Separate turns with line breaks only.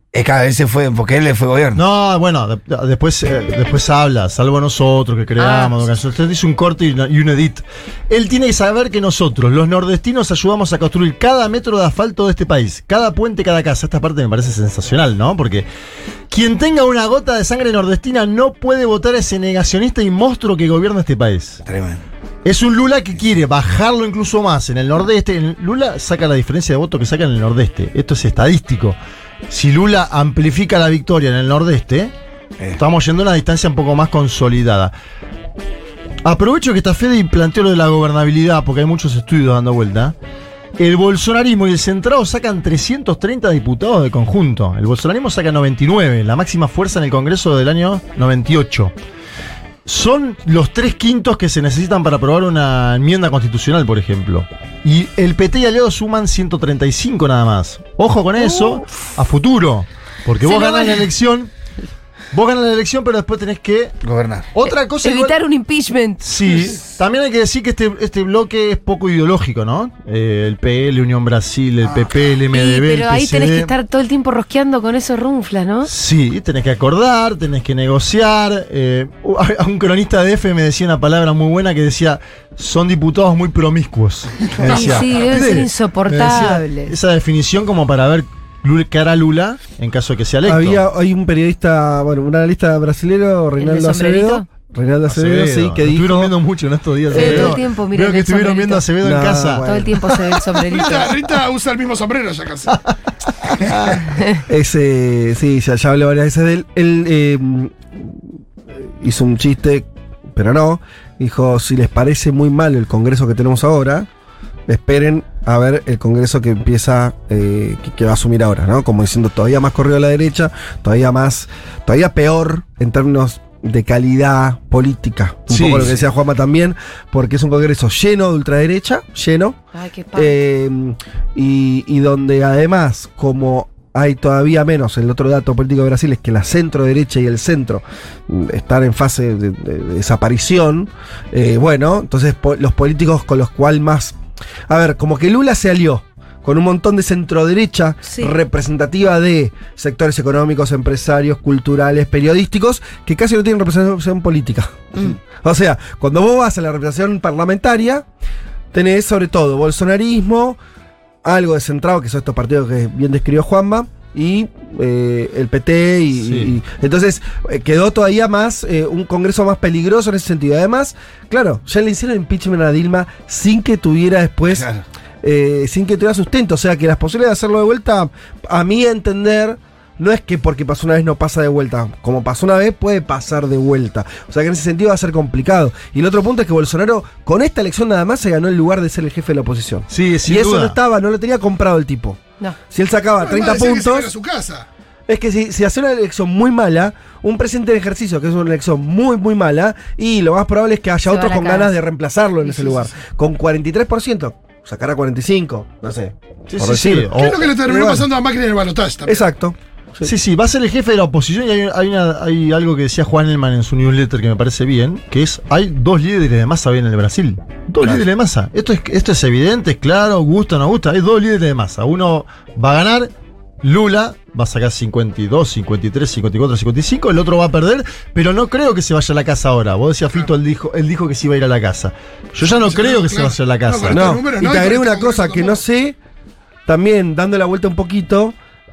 Es que a veces fue, porque él le fue gobierno.
No, bueno, de- de- después, eh, después habla, salvo nosotros que creamos.
Ah.
Usted dice un corte y, una- y un edit. Él tiene que saber que nosotros, los nordestinos, ayudamos a construir cada metro de asfalto de este país, cada puente, cada casa. Esta parte me parece sensacional, ¿no? Porque quien tenga una gota de sangre nordestina no puede votar a ese negacionista y monstruo que gobierna este país.
Tremendo.
Es un Lula que quiere bajarlo incluso más en el nordeste. En- Lula saca la diferencia de voto que saca en el nordeste. Esto es estadístico. Si Lula amplifica la victoria en el nordeste,
Eh.
estamos yendo a una distancia un poco más consolidada. Aprovecho que está Fede y planteo lo de la gobernabilidad, porque hay muchos estudios dando vuelta. El bolsonarismo y el centrado sacan 330 diputados de conjunto. El bolsonarismo saca 99, la máxima fuerza en el Congreso del año 98. Son los tres quintos que se necesitan para aprobar una enmienda constitucional, por ejemplo. Y el PT y aliados suman 135 nada más. Ojo con eso, a futuro. Porque
Se
vos ganás
van-
la elección. Vos ganás la elección, pero después tenés que.
Gobernar.
Otra cosa igual-
evitar un impeachment.
Sí, también hay que decir que este, este bloque es poco ideológico, ¿no? Eh, el PL, Unión Brasil, el PP, el
Sí,
MDB, el
pero ahí tenés que estar todo el tiempo rosqueando con esos runflas, ¿no?
Sí, tenés que acordar, tenés que negociar. eh, a un cronista de F me decía una palabra muy buena que decía, son diputados muy promiscuos. Me
Sí, sí, insoportables.
decía Esa definición como para ver qué hará Lula en caso de que sea electo.
Había hay un periodista, bueno, un analista brasilero, Reinaldo? Acevedo, Reinaldo Acevedo, sí, que dijo.
Estuvieron viendo mucho en estos días.
Sí, todo el tiempo, miren
Veo que estuvieron
sombrerito.
viendo a Acevedo en
No,
casa.
bueno.
Todo el tiempo se ve el sombrerito.
Rita, Rita usa el mismo sombrero ya casi.
Ese, sí, ya, ya hablé varias veces de él. Él eh, hizo un chiste, pero no. Dijo, si les parece muy mal el congreso que tenemos ahora, esperen a ver el congreso que empieza, eh, que, que va a asumir ahora, ¿no? Como diciendo, todavía más corrido a la derecha, todavía más, todavía peor en términos de calidad política. Un
Sí,
poco lo que
sí.
decía Juanma también, porque es un congreso lleno de ultraderecha, lleno.
Ay, qué padre.
Eh, y, y donde además, como hay todavía menos, el otro dato político de Brasil es que la centro derecha y el centro mm, están en fase de, de- de desaparición, eh, bueno, entonces po- los políticos con los cuales más... A ver, como que Lula se alió con un montón de centro derecha
Sí.
representativa de sectores económicos, empresarios, culturales, periodísticos, que casi no tienen representación política.
Mm.
O sea, cuando vos vas a la representación parlamentaria, tenés sobre todo bolsonarismo, algo descentrado, que son estos partidos que bien describió Juanma, y eh, el PT, y,
Sí.
y- entonces eh, quedó todavía más, eh, un congreso más peligroso en ese sentido. Además, claro, ya le hicieron impeachment a Dilma sin que tuviera después,
Claro.
eh, sin que tuviera sustento. O sea que las posibilidades de hacerlo de vuelta, a mi entender, no es que porque pasó una vez no pasa de vuelta. Como pasó una vez, puede pasar de vuelta. O sea que en ese sentido va a ser complicado. Y el otro punto es que Bolsonaro, con esta elección nada más, se ganó el lugar de ser el jefe de la oposición.
Sí, sin
y eso
duda.
no estaba, no lo tenía comprado el tipo.
No.
Si él sacaba 30
Además, decía que a a
puntos,
su casa.
es que si, si hace una elección muy mala, un presidente de ejercicio que es una elección muy, muy mala, y lo más probable es que haya
a
otros con ganas de reemplazarlo en
Sí,
ese
sí,
lugar.
sí,
Con 43%, sacará 45, no sé.
Sí,
por
sí, sí.
decir.
O-
¿Qué es lo que le terminó
igual.
pasando a Macri en el balotaje también?
Exacto.
Sí, sí, va a ser el jefe de la oposición y hay, hay una- hay algo que decía Juan Elman en su newsletter que me parece bien, que es, hay dos líderes de masa bien en el Brasil. Dos líderes de masa. Esto es, esto es evidente, es claro, gusta o no gusta. Hay dos líderes de masa. Uno va a ganar, Lula va a sacar 52, 53, 54, 55, el otro va a perder, pero no creo que se vaya a la casa ahora. Vos decías, Fito, él dijo, él dijo que se iba a ir a la casa. Yo ya no
Sí,
creo
no,
que se vaya a la
No,
casa.
estos
No, y te agrego
con
una
este
cosa que no sé, también dando la vuelta un poquito,